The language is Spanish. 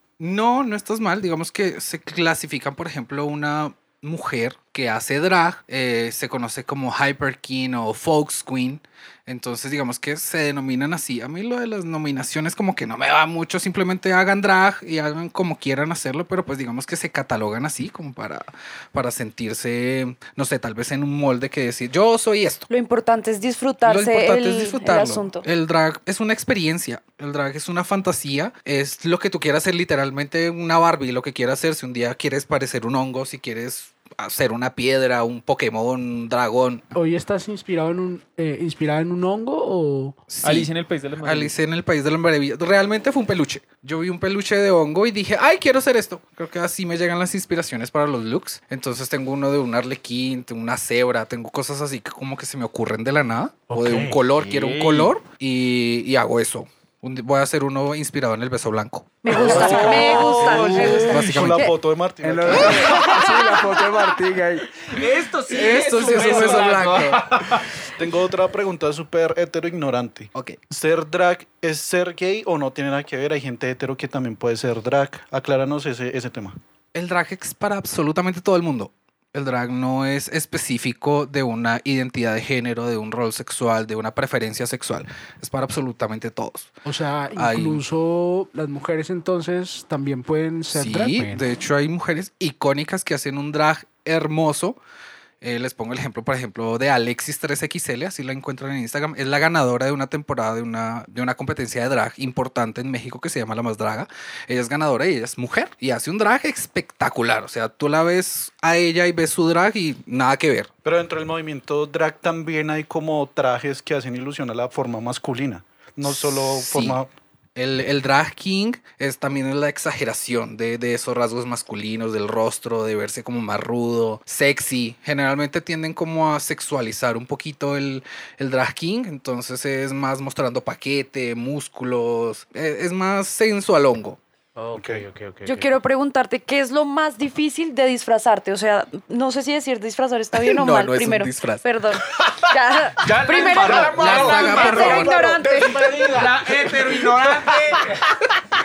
No, no estás mal. Digamos que se clasifican, por ejemplo, una mujer que hace drag, eh, se conoce como Hyper Queen o Folks Queen. Entonces, digamos que se denominan así. A mí lo de las nominaciones como que no me va mucho. Simplemente hagan drag y hagan como quieran hacerlo, pero pues digamos que se catalogan así como para, para sentirse, no sé, tal vez en un molde que decir, yo soy esto. Lo importante es disfrutarse Lo importante el, es el disfrutarlo. asunto. El drag es una experiencia. El drag es una fantasía. Es lo que tú quieras hacer, literalmente una Barbie, lo que quieras hacer. Si un día quieres parecer un hongo, si quieres hacer una piedra, un Pokémon, un dragón. ¿Hoy estás inspirado en un, eh, inspirada en un hongo o.? Sí. Alice en el país de las maravillas. Alice en el País de las Maravillas. Realmente fue un peluche. Yo vi un peluche de hongo y dije, ay, quiero hacer esto. Creo que así me llegan las inspiraciones para los looks. Entonces tengo uno de un arlequín, tengo una cebra, tengo cosas así que como que se me ocurren de la nada. O de un Ok. color, quiero un Ey. color y, y hago eso. Un- Voy a hacer uno inspirado en el beso blanco. Me gusta, me gusta, me gusta. Con la foto de Martín. En lo de- sí, la foto de Martín ahí. Esto sí Esto sí es un beso blanco. Tengo otra pregunta súper heteroignorante. Ok. ¿Ser drag es ser gay o no tiene nada que ver? Hay gente hetero que también puede ser drag. Acláranos ese, ese tema. El drag es para absolutamente todo el mundo. El drag no es específico de una identidad de género, de un rol sexual, de una preferencia sexual. Es para absolutamente todos. O sea, Ahí. incluso las mujeres entonces también pueden ser Sí, drag queen. de hecho hay mujeres icónicas que hacen un drag hermoso. Eh, les pongo el ejemplo, por ejemplo, de Alexis3XL, así la encuentran en Instagram. Es la ganadora de una temporada de una, de una competencia de drag importante en México que se llama La Más Draga. Ella es ganadora y ella es mujer y hace un drag espectacular. O sea, tú la ves a ella y ves su drag y nada que ver. Pero dentro del movimiento drag también hay como trajes que hacen ilusión a la forma masculina, no solo Sí. forma El, el drag king es también la exageración de, de esos rasgos masculinos, del rostro, de verse como más rudo, sexy. Generalmente tienden como a sexualizar un poquito el, el drag king, entonces es más mostrando paquete, músculos, e- es, más sensualongo. Ok, ok, ok. Yo ok. quiero preguntarte, ¿qué es lo más difícil de disfrazarte? O sea, no sé si decir disfrazar está bien o No, mal no es un primero. disfraz. Perdón. Ya, Ya la primero, embarró, la saga primero embarró. ignorante. La heteroignorante.